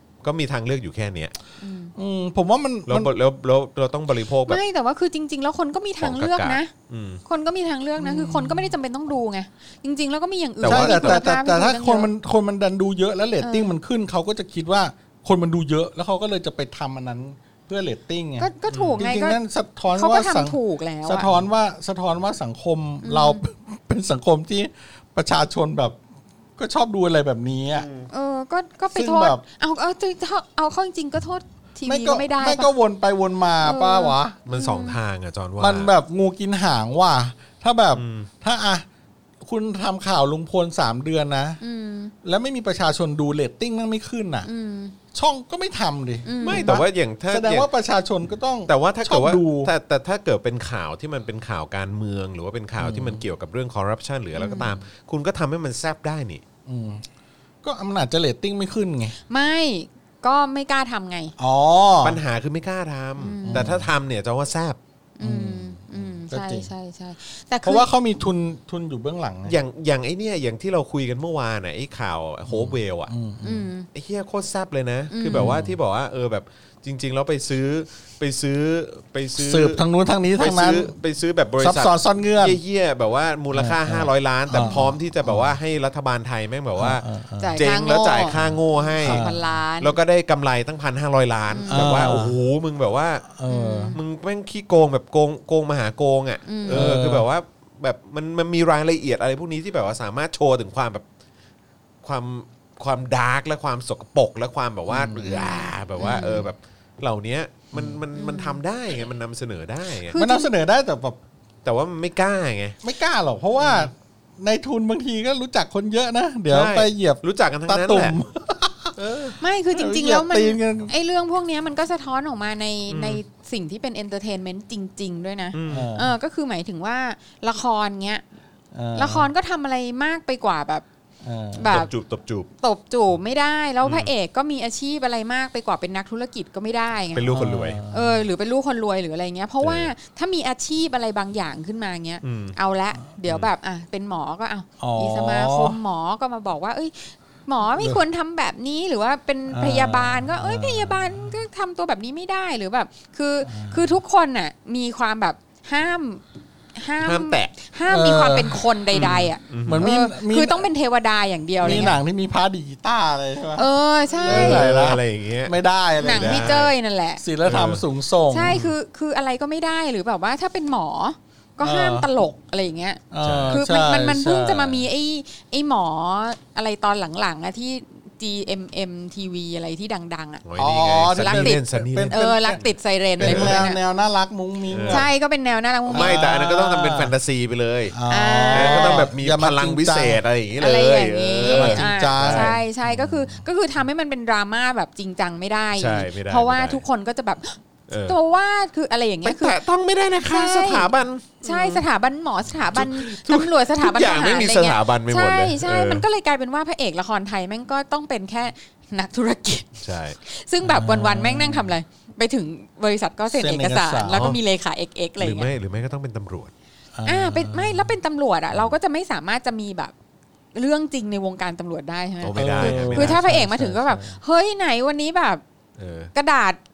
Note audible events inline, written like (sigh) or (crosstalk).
ก็มีทางเลือกอยู่แค่เนี้ย อืมผมว่ามัน แล้ว มัน แล้วแล้วเราต้องบริโภคแบบ ไม่แต่ว่าคือจริง ๆ แล้วคนก็มีทางเลือกนะ ขงกากๆอืม คนก็มีทางเลือกนะ คือคนก็ไม่ได้จำเป็นต้องดูไง จริง ๆ แล้วก็มีอย่างอื่น แต่ ใช่ ว่า แต่ ที่ แต่ ณภพแต่แต่ถ้า ที่ คเยนอะ มันคนมันดันดูเยอะแล้วเรตติ้ง เออ มันขึ้นเขาก็จะคิดว่าคนมันดูเยอะแล้วเขาก็เลยจะไปทำอันนั้นเพื่อเรตติ้งไง ก็ก็ถูก จ ไง ริง ก็ ๆนั่นสะท้อน เขาก็ ว่าสัง ทำถูกแล้ว สะ อะ ท้อนว่าสะท้อนว่าสังคมเรา (laughs) เป็นสังคมที่ประชาชนแบบ ก็ชอบดูอะไรแบบนี้อะ เออ ก็ ก็ไป ซึ่ง โทษ แบบ เอา เอาจริงๆเอาเข้าจริงๆก็โทษทีวีก็ไม่ได้ ไม่ ปะ ก็วนไปวนมา เออ ป้าวะ มันสองทางอะจอนว่า มันแบบงูกินหางว่ะถ้าแบบ อืม ถ้าอะคุณทำข่าวลุงพลสามเดือนนะ อืม แล้วไม่มีประชาชนดูเรตติ้งมันไม่ขึ้นน่ะ อืม ช่องก็ไม่ทำดิ อืม ไม่แต่ว่าอย่างถ้า แสดง อย่ ว่าประชาชนก็ต้อง แต่ว่าถ้า ชอ เกิด บ ว่า ดู แต่แต่ถ้าเกิดเป็นข่าวที่มันเป็นข่าวการเมือง หรือว่าเป็นข่าวที่มันเกี่ยวกับเรื่องคอร์รัปชันหรืออะไรก็ตาม คุณก็ทำให้มันแซบได้นี่ อืมก็มันอาจจะเรตติ้งไม่ขึ้นไง ไม่ ก็ไม่กล้าทำไง อ๋อ ปัญหาคือไม่กล้าทำแต่ถ้าทำเนี่ยจะว่าแซบ อืม อืม ก็ ใช่ จริง ใช่ใช่แต่ เพ คื ราะ อ ว่าเขามีทุนทุนอยู่เบื้องหลังไง อย่างอย่างไอเนี่ยอย่างที่เราคุยกันเมื่อวานน่ะไอข่าวโฮปเวลอ่ะ อืม อืม ไอเฮียโคตรแซบเลยนะ อืม คือแบบว่าที่บอกว่าเออแบบจริง ๆ แล้วไปซื้อไปซื้อไปซื้อ สืบทางนู้นทางนี้ ไป ทางนั้ ซื้ น อไปซื้อแบบบริ ซับ ษัท ซ้อนซ่อนเงื่อน เยี่ยๆแบบว่ามูลค่า เออเออ 500 ล้าน แต่ เออ พร้อมที่จะแบบว่าให้รัฐบาลไทยแม่งแบบว่า เออเออ จ่าย เจ๊ง ค่า แล้ว โง่ จ่ายค่าโง่ให้ สองพันล้าน แล้วก็ได้กำไรตั้งพันห้าร้อยล้าน อืม แบบว่า อ่า โอ้โหมึงแบบว่า เออ มึงแม่งขี้โกงแบบโกงโกงมหาโกงอ่ะ อืม เออคือแบบว่าแบบมันมันมีรายละเอียดอะไรพวกนี้ที่แบบว่าสามารถโชว์ถึงความแบบความความดาร์กและความสกปรกและความแบบว่าเออแบบว่า เออแบบเหล่านี้มันมันมันทำได้ไงมันนำเสนอได้ไง มันนำเสนอได้แต่แบบ แต่ว่ามันไม่กล้าไง ไม่กล้าหรอกเพราะว่าในทุนบางทีก็รู้จักคนเยอะนะ เดี๋ยว ใช่ ไปเหยียบ รู้จักกันทั้ง ตา นั้น ตุ่ แห ม ละ ไม่ คือจริง ๆ แล้วมัน เหยียบตีนกัน ไอเรื่องพวกเนี้ยมันก็สะท้อนออกมาใน อืม ในสิ่งที่เป็นเอนเตอร์เทนเมนต์จริง ๆ ด้วยนะ อืม เออ เออ ก็คือหมายถึงว่าละครเงี้ย เออ ละครก็ทำอะไรมากไปกว่าแบบ เออ แบ ต บ บจูบตบจูบ ตบจูบไม่ได้แล้ว อืม พระเอกก็มีอาชีพอะไรมากไปกว่าเป็นนักธุรกิจก็ไม่ได้ไง เป็นลูกคนรวย เออหรือเป็นลูกคนรวยหรืออะไรเงี้ยเพราะว่าถ้ามีอาชีพอะไรบางอย่างขึ้นมาเงี้ย อืม เอาละเดี๋ยวแบบอ่ะเป็นหมอก็เอา อ๋อ มีสมาคมหมอก็มาบอกว่า เอ้ย หมอไม่ควรทำแบบนี้หรือว่าเป็น อ่า พยาบาลก็เอ้ย อ่า พยาบาลก็ทำตัวแบบนี้ไม่ได้หรือแบบ คือคือทุกคนน่ะมีความแบบห้ามห้าม ห้ามแตะ ห้ามมีความเป็นคนใด ๆ อ่ะ เหมือน เอ มี อ มี คือต้องเป็นเทวดาอย่างเดียวอะไร มี เงี้ย หนังที่มีพาร์ทดีกีตาร์อะไรใช่ไหม เออใช่ เรื่องอะอะไรไรอย่างเงี้ย ไม่ได้เลย หนัง ไม่ได้ พี่เจ้ยนั่นแหละ ศิลธรรมสูงส่ง ใช่คือคืออะไรก็ไม่ได้หรือแบบว่าถ้าเป็นหมอ ก็ เออ ห้ามตลกอะไรอย่างเงี้ย เออ คือ ใช่ มันมันมัน ใช่ เพิ่งจะมามีไอ้ไอ้หมออะไรตอนหลังๆอะที่ GMM TV อะไรที่ดัง ๆ อ่ะ โอ้ยนี่ไง อ๋อ สัน รักติ นี่ ด เล่นสันนี่ เป็ เล่ น น เออรักติดไซเรนอะไร เป็น พวก แน นั้ วน แน อะ วน่ารักมุ้งมิ้ง ใช่ก็เป็นแนวน่ารักมุ้ง ไม่ มิ้ง แต่อันนั้นก็ต้องทำเป็นแฟนตาซีไปเลย อ่า เออก็ต้องแบบมีพย่าา ลัง จริ วิ จั เศษอะไรอย่างนี้ อะ เล ไร ย อย่างนี้ เออมาจริง อ่า จัง ใช่ใช่ก็คือก็คือทำให้มันเป็นดราม่าแบบจริงจังไม่ได้ ใช่ไม่ได้ เพราะว่า ไม่ได้ ทุกคนก็จะแบบ เออ (gasps) ตัววาดคืออะไรอย่าง ไป เงี้ยคือ แตะต้องไม่ได้นะคะ ใช่ สถาบัน ใช่สถาบันหมอสถาบันตำรวจสถาบัน ทุกอ ท ย่าง หาร ไม่มี อะไร ส เงี้ย ถาบันไปหมด ใช่ เลย ใช่ เออ มันก็เลยกลายเป็นว่าพระเอกละครไทยแม่งก็ต้องเป็นแค่นักธุรกิจ ใช่ ซึ่งแบบวันๆแม่งนั่งทำอะไร ไปถึงบริษัทก็เซ็น เซ็น เอ เอก ก สา สาร ร แล้วก็มีเลขาเอกเอก ห อะไร รือ เงี้ ไม่ ย หรือไม่ก็ต้องเป็นตำรวจ อ่าเป็นไม่แล้วเป็นตำรวจอ่ะเราก็จะไม่สามารถจะมีแบบเรื่องจริงในวงการตำรวจได้ใช่ไหม โอ้ไม่ได้ เออ ไม่ได้ คือถ้าพระเอกมาถึงก็แบบ ใช่ เฮ้ยไหนวันนี้แบบ เออก ระดาษ